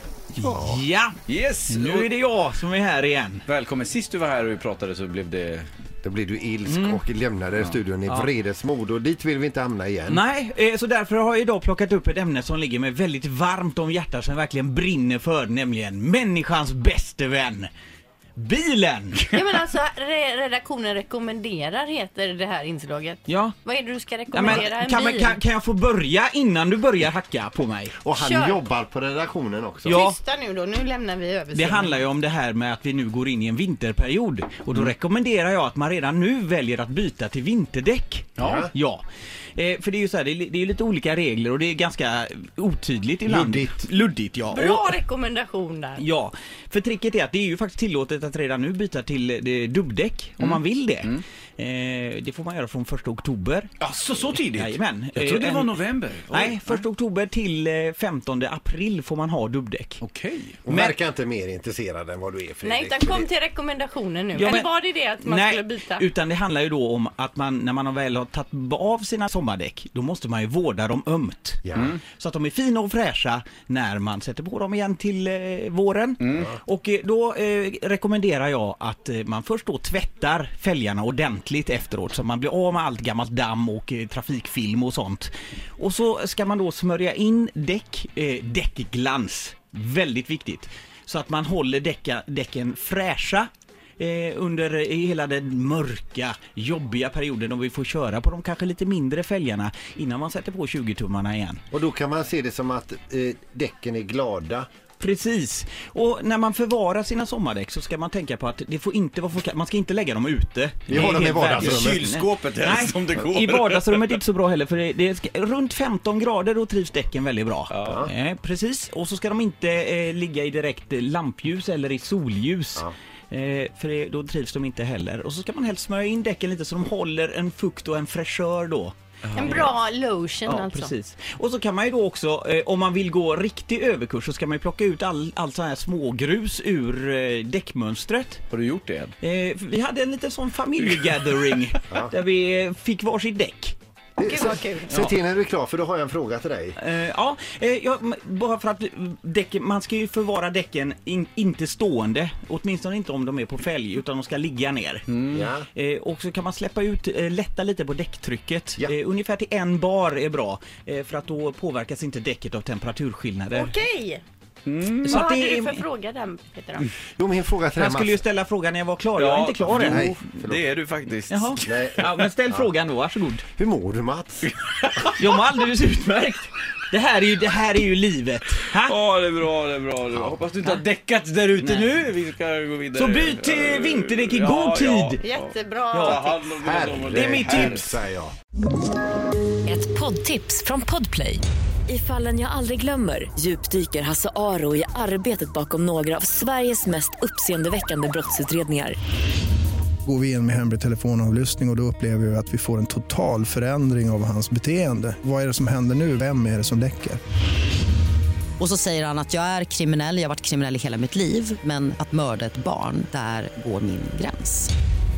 Ja, Yes! nu är det jag som är här igen. Välkommen. Sist du var här och vi pratade så blev det... Då blir du ilsk Mm. och lämnade studion i vredesmod och dit vill vi inte hamna igen. Nej, eh, så därför har jag idag plockat upp ett ämne som ligger mig väldigt varmt om hjärtat som jag verkligen brinner för, nämligen människans bäste vän. Bilen! Ja men alltså re redaktionen rekommenderar heter det här inslaget. Ja. Vad är det du ska Ja, men, rekommendera? en kan, man, bil? kan, kan jag få börja innan du börjar hacka på mig? Och han Kör. jobbar på redaktionen också. Ja. Tysta nu då, nu lämnar vi över. Det handlar ju om det här med att vi nu går in i en vinterperiod och då Mm. rekommenderar jag att man redan nu väljer att byta till vinterdäck. Ja. ja. Eh, för det är ju så här, det är, li- det är lite olika regler och det är ganska otydligt ibland. Luddigt. Luddigt ja. Bra rekommendation där. Ja, för tricket är att det är ju faktiskt tillåtet att redan nu byta till eh, det- dubbdäck Mm. om man vill det. Eh, det får man göra från 1 oktober. Alltså så tidigt? Jajamän. Jag trodde Eh, det var en- november. Oj. Nej, 1 oktober till eh, 15 april får man ha dubbdäck. Okej. Och verkar inte mer intresserad än vad du är Fredrik. Nej utan kom till rekommendationen nu. Ja, Eller men- var det det att man Nej, skulle byta? utan det handlar ju då om att man när man väl har tagit av sina sommardäck, då måste man ju vårda dem ömt. Ja. Så att de är fina och fräscha när man sätter på dem igen till eh, våren. Och eh, då eh, rekommenderar jag att eh, man först då tvättar fälgarna ordentligt efteråt så att man blir av med allt gammalt damm och eh, trafikfilm och sånt. Och så ska man då smörja in däck, eh, däckglans. Väldigt viktigt. Så att man håller däcka, däcken fräscha eh, under eh, hela den mörka, jobbiga perioden då vi får köra på de kanske lite mindre fälgarna innan man sätter på 20-tummarna igen. Och då kan man se det som att eh, däcken är glada. Precis. Och när man förvarar sina sommardäck så ska man tänka på att det får inte vara för... Man ska inte lägga dem ute. Vi har dem i helt vardagsrummet. värdelöst. I kylskåpet Nej. helst, om det går. I vardagsrummet är inte så bra heller för det, det ska, runt 15 grader då trivs däcken väldigt bra. Eh, precis. Och så ska de inte eh, ligga i direkt eh, lampljus eller i solljus. Eh, för det, då trivs de inte heller. Och så ska man helst smörja in däcken lite så de håller en fukt och en fräschör då. En bra lotion Ja, alltså. precis. Och så kan man ju då också, eh, om man vill gå riktig överkurs, så ska man ju plocka ut all, all sån här smågrus ur eh, däckmönstret. Har du gjort det än? Eh, vi hade en liten sån familjegathering där vi eh, fick varsitt däck. Gud vad kul. Se till när du är klar för då har jag en fråga till dig. Eh, ja, eh, ja, m- bara för att mm, däcken, man ska ju förvara däcken in, inte stående, åtminstone inte om de är på fälg, utan de ska ligga ner. Ja. Eh, och så kan man släppa ut, eh, lätta lite på däcktrycket. Ja. Eh, ungefär till en bar är bra, eh, för att då påverkas inte däcket av temperaturskillnader. Okej, Så vad att hade det, du för fråga där Peter? då? Jo, min fråga till dig han skulle ju Mats. ställa frågan när jag var klar, jag är inte klar än. Nej, Nej, förlåt. det är du faktiskt. Jaha. Nej. Ja, men ställ frågan då, varsågod. Hur mår du Mats? Jag mår alldeles utmärkt. Det här är ju, det här är ju livet. Ha? Ja, det är bra, det är bra. Det är bra. Hoppas du inte har däckat där ute nu. Vi ska gå vidare. Så byt till vinterdäck i god tid. Jättebra. Ta hand om dina Herre, sommardäck. Det är mitt herre, tips. säger jag. Ett poddtips från Podplay. I fallen jag aldrig glömmer djupdyker Hasse Aro i arbetet bakom några av Sveriges mest uppseendeväckande brottsutredningar. går vi in med hemlig telefonavlyssning och, och då upplever vi att vi får en total förändring av hans beteende. Vad är det som händer nu? Vem är det som läcker? Och så säger han att jag är kriminell, jag har varit kriminell i hela mitt liv men att mörda ett barn, där går min gräns.